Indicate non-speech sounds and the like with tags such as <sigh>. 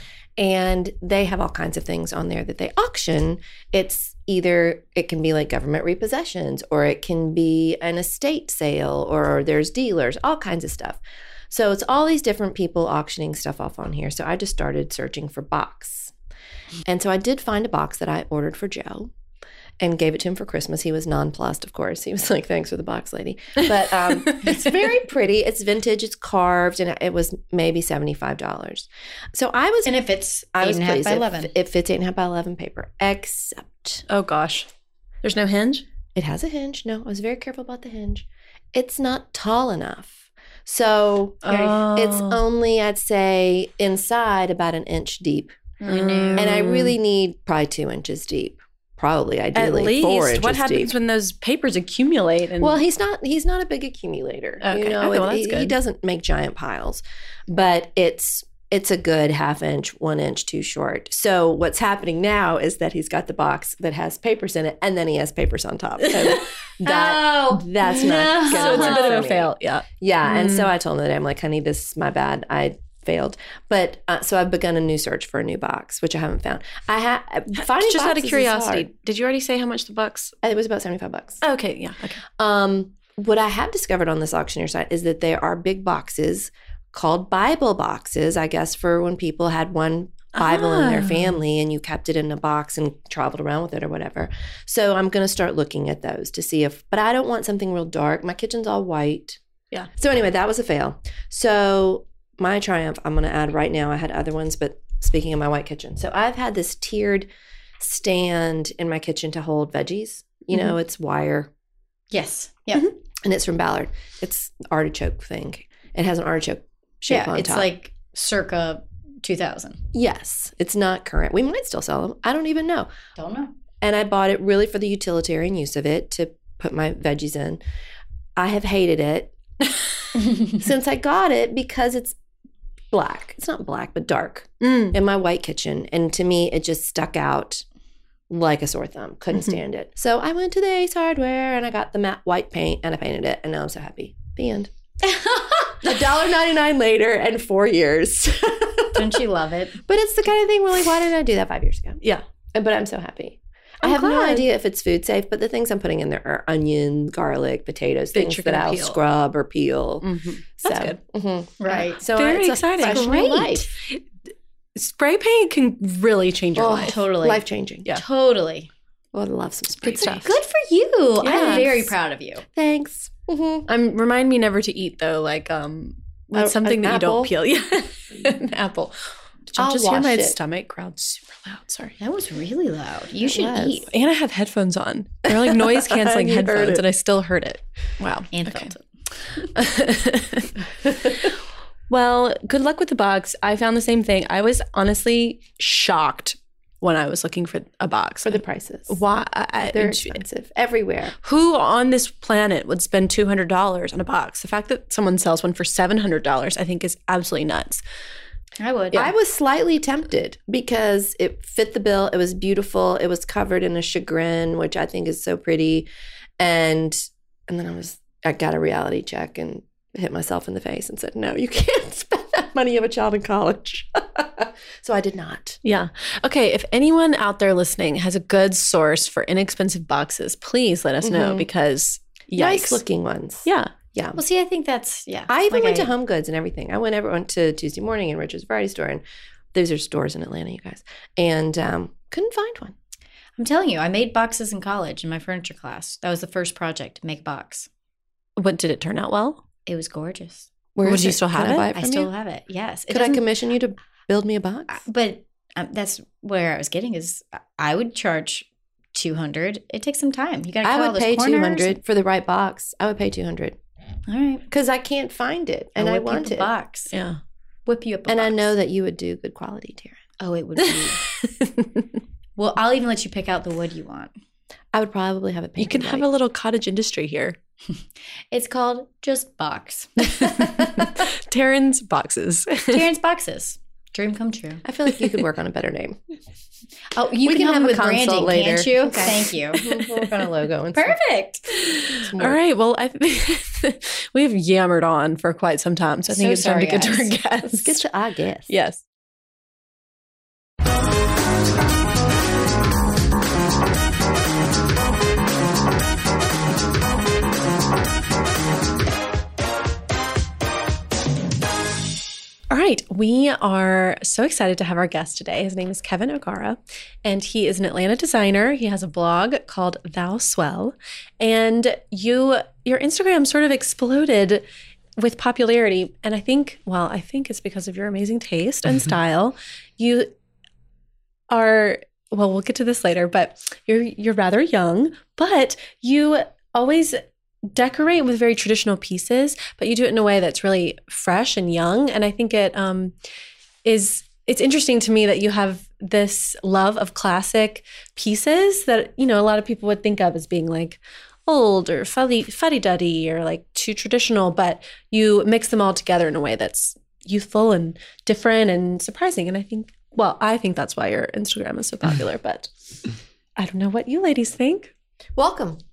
And they have all kinds of things on there that they auction it's either it can be like government repossessions or it can be an estate sale or there's dealers all kinds of stuff so it's all these different people auctioning stuff off on here so i just started searching for box and so i did find a box that i ordered for joe and gave it to him for christmas he was nonplussed of course he was <laughs> like thanks for the box lady but <laughs> um, it's very pretty it's vintage it's carved and it was maybe $75 so i was and if it's I eight was and a half pleased. by It- 11. It, fits eight and a half by eleven paper, except Oh gosh. There's no hinge? it has a hinge. No, I was very careful about the hinge. It's not tall enough, so it's Oh. only I'd say inside about an inch deep, Mm. and I really need probably two inches deep. Probably at ideally least four inches what happens deep. when those papers accumulate and well, he's not he's not a big accumulator. Okay. You Okay, know, well, it- that's he, he good. doesn't make giant piles, but it's it's a good half inch, one inch too short. So what's happening now is that he's got the box that has papers in it, and then he has papers on top. So <laughs> <laughs> that oh, that's no. not So it's a bit For of a me. fail. Yeah. yeah. And so Mm. I told him that I'm like, honey, this is my bad. I failed. But uh, so I've begun a new search for a new box, which I haven't found. I ha- finding Just out of boxes is curiosity, did you already say how much the bucks? hard. It was about seventy five bucks. Okay. Yeah. Okay. Um, what I have discovered on this auctioneer site is that there are big boxes called Bible boxes, I guess, for when people had one Bible in their Ah. family and you kept it in a box and traveled around with it or whatever. So I'm going to start looking at those to see if, but I don't want something real dark. My kitchen's all white. Yeah. So anyway, that was a fail. So my triumph, I'm going to add right now, I had other ones, but speaking of my white kitchen. So I've had this tiered stand in my kitchen to hold veggies. You know, Mm-hmm. it's wire yes, yeah, and it's from Ballard. It's artichoke thing. It has an artichoke shape yeah. on It's top. like circa 2000. yes, it's not current. We might still sell them. I don't even know. Don't <laughs> know. And I bought it really for the utilitarian use of it to put my veggies in. I have hated it since I got it because it's black. It's not black, but dark Mm. in my white kitchen. And to me, it just stuck out like a sore thumb. Couldn't Mhm. stand it. So I went to the Ace Hardware and I got the matte white paint and I painted it. And now I'm so happy. The end. A dollar ninety nine later and four years. <laughs> Don't you love it? but it's the kind of thing where like, why did I do that five years ago? Yeah. And- But I'm so happy. i I'm have no glad. idea if it's food safe, but the things I'm putting in there are onion, garlic, potatoes, That things you're that gonna I'll peel. scrub or peel. Mhm. so, That's good. mhm. Right. So Very it's a exciting. fresh new Great. life. Spray paint can really change your Oh, life. Totally. Life changing. Yeah. Totally. Oh, I love some spray Good paint. stuff. Good for you. I'm Yes. very proud of you. Thanks. Mhm. Um, remind me never to eat though, like um, A- something an that apple? you don't peel. <laughs> Yeah, an apple. Did you I'll just hear wash my it. stomach growl super loud? Sorry. That was really loud. You It should was. eat. And I have headphones on. They're like noise <laughs> canceling You heard headphones, it. and I still heard it. <laughs> Wow. And Okay. felt it. well, good luck with the box. I found the same thing. I was honestly shocked when I was looking for a box. For the prices. why? I, They're expensive everywhere. who on this planet would spend two hundred dollars on a box? The fact that someone sells one for seven hundred dollars, I think, is absolutely nuts. I would. I was slightly tempted because it fit the bill. It was beautiful. It was covered in a chagrin, which I think is so pretty. And and then I was I got a reality check and hit myself in the face and said, "No, you <laughs> can't spend that money of a child in college." <laughs> so I did not. Yeah. Okay. If anyone out there listening has a good source for inexpensive boxes, please let us know Mhm. because Mm-hmm. yikes. Nice looking ones. Yeah. Yeah. Well, see, I think that's yeah. I even Like went to Home Goods and everything. I went ever went to Tuesday morning and Richard's Variety Store, and those are stores in Atlanta, you guys. And um, couldn't find one. I'm telling you, I made boxes in college in my furniture class. That was the first project. Make a box. What did it turn out well? It was gorgeous. Would is you still have Could it? I, buy I from still you? have it. Yes. It Could I doesn't- commission you to build me a box? I- But um, that's where I was getting is I would charge two hundred. It takes some time. You got to. I would those pay corners. two hundred for the right box. I would pay two hundred All right. because I can't find it and I'll I whip you up want a it. box. Yeah. Whip you up. A And I box. know that you would do good quality, Taryn. <laughs> Oh, it would be. <laughs> well, I'll even let you pick out the wood you want. I would probably have it. you can painted have a white. little cottage industry here. It's called just box. <laughs> Taryn's boxes. Terrence boxes. Dream come true. I feel like you could work on a better name. Oh, you We can, can help have me a with branding, consult later. can't you? Okay. Thank you. <laughs> we'll work on a logo and stuff. Perfect. All right. Well, I <laughs> we have yammered on for quite some time, so I think So it's time to sorry, get to guys. our Let's guest. get to our guess. yes. All right, we are so excited to have our guest today. His name is Kevin O'Gara, and he is an Atlanta designer. He has a blog called Thou Swell, and you your Instagram sort of exploded with popularity, and I think well, I think it's because of your amazing taste and style. You are well, we'll get to this later, but you're you're rather young, but you always decorate with very traditional pieces, but you do it in a way that's really fresh and young. And I think it um, is it's interesting to me that you have this love of classic pieces that you know a lot of people would think of as being like old or fuddy fuddy duddy or like too traditional, but you mix them all together in a way that's youthful and different and surprising. And I think, well, I think that's why your Instagram is so popular. but I don't know what you ladies think. Welcome.